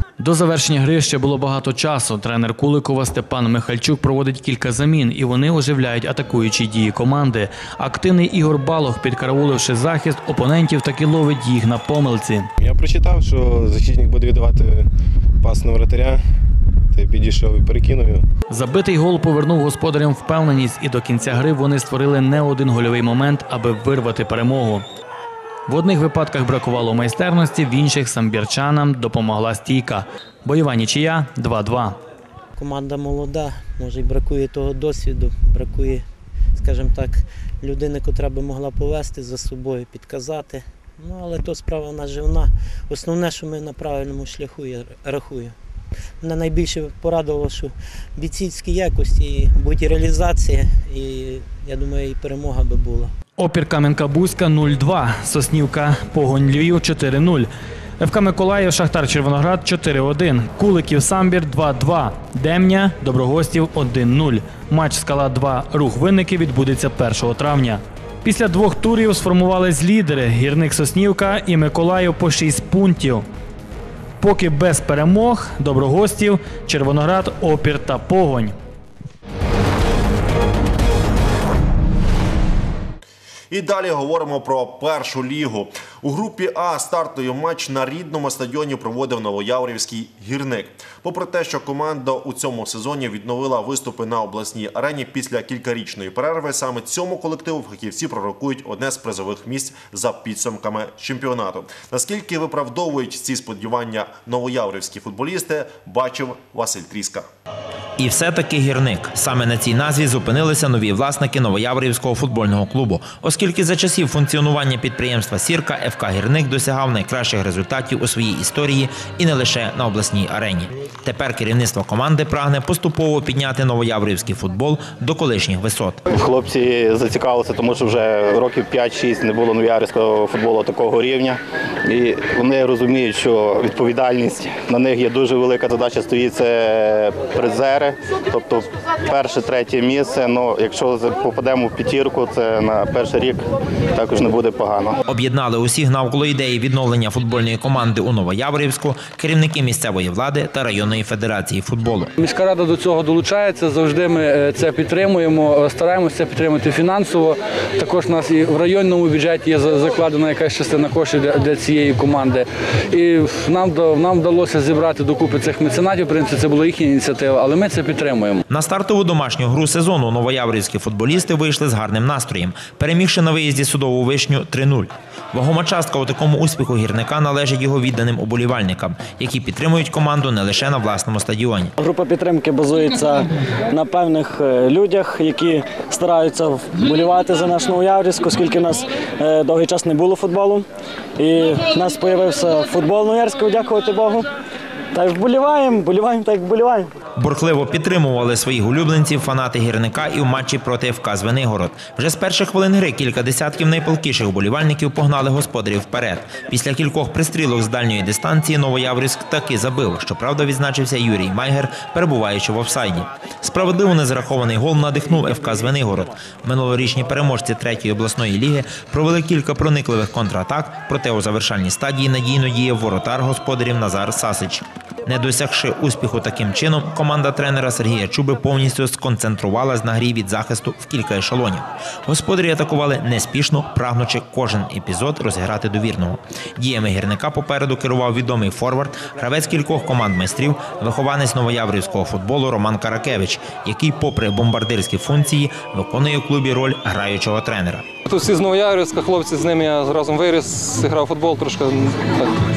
До завершення гри ще було багато часу. Тренер Куликова Степан Михальчук проводить кілька замін, і вони оживляють атакуючі дії команди. Активний Ігор Балох, підкаравуливши захист, опонентів таки ловить їх на помилці. Я прочитав, що защитник буде віддавати пас на вратаря. Та й підійшов і перекинув. Забитий гол повернув господарям впевненість, і до кінця гри вони створили не один гольовий момент, аби вирвати перемогу. В одних випадках бракувало майстерності, в інших самбірчанам допомогла стійка. Бойова нічия 2-2. Команда молода, може й бракує того досвіду, бракує, скажімо так, людини, котра би могла повести за собою, підказати. Ну, але то справа наживна. Основне, що ми на правильному шляху, я рахую. Мене найбільше порадувало, що бійцівські якості, будь реалізація, і я думаю, і перемога би була. Опір Кам'янка-Бузька 0-2. Соснівка Погонь Львів 4-0. ФК Миколаїв, Шахтар Червоноград 4-1. Куликів Самбір 2-2. Демня Доброгостів 1-0. Матч Скала 2 Рух Винники відбудеться 1 травня. Після двох турів сформувались лідери гірник Соснівка і Миколаїв по 6 пунктів. Поки без перемог Доброгостів, Червоноград, Опір та Погонь. І далі говоримо про першу лігу. У групі А стартовий матч на рідному стадіоні проводив Новояворівський гірник. Попри те, що команда у цьому сезоні відновила виступи на обласній арені після кількарічної перерви, саме цьому колективу фахівці пророкують одне з призових місць за підсумками чемпіонату. Наскільки виправдовують ці сподівання новояворівські футболісти, бачив Василь Тріска. І все-таки гірник. Саме на цій назві зупинилися нові власники Новояворівського футбольного клубу, оскільки за часів функціонування підприємства Сірка ФК Гірник досягав найкращих результатів у своїй історії і не лише на обласній арені. Тепер керівництво команди прагне поступово підняти новояврівський футбол до колишніх висот. Хлопці зацікавилися, тому що вже років 5-6 не було новояврівського футболу такого рівня. І вони розуміють, що відповідальність на них є дуже велика задача стоїть це призери. Тобто перше, третє місце. Ну, якщо попадемо в п'ятірку, це на перший рік також не буде погано. Об'єднали усіх навколо ідеї відновлення футбольної команди у Новояворівську, керівники місцевої влади та районної федерації футболу. Міська рада до цього долучається. Завжди ми е, це підтримуємо, е, стараємося це підтримати фінансово. Також у нас і в районному бюджеті є закладена якась частина коштів для, для цієї команди. І нам нам вдалося зібрати докупи цих меценатів. В принципі, це була їхня ініціатива, але ми це підтримуємо. На стартову домашню гру сезону новояворівські футболісти вийшли з гарним настроєм, перемігши на виїзді судову вишню 3-0. Вагома частка у такому успіху гірника належить його відданим уболівальникам, які підтримують команду не лише на власному стадіоні. Група підтримки базується на певних е, людях, які стараються вболівати за наш Новояврівськ, оскільки в нас е, довгий час не було футболу. І в нас з'явився футбол Ноярського, дякувати Богу. Та вболіваємо, вболіваємо так, вболіваємо. Бурхливо підтримували своїх улюбленців фанати гірника і в матчі проти ФК Звенигород. Вже з перших хвилин гри кілька десятків найпалкіших болівальників погнали господарів вперед. Після кількох пристрілок з дальньої дистанції Новояврівськ таки забив. Щоправда, відзначився Юрій Майгер, перебуваючи в офсайді. Справедливо незарахований гол надихнув ФК Звенигород. Минулорічні переможці третьої обласної ліги провели кілька проникливих контратак, проте у завершальній стадії надійно діяв воротар господарів Назар Сасич. Не досягши успіху таким чином, команда тренера Сергія Чуби повністю сконцентрувалась на грі від захисту в кілька ешелонів. Господарі атакували неспішно, прагнучи кожен епізод розіграти довірного. Діями гірника попереду керував відомий форвард, гравець кількох команд майстрів, вихованець новояврівського футболу Роман Каракевич, який, попри бомбардирські функції, виконує в клубі роль граючого тренера. Тут всі з Новоярівська, хлопці з ними я разом виріс, грав футбол, трошки так,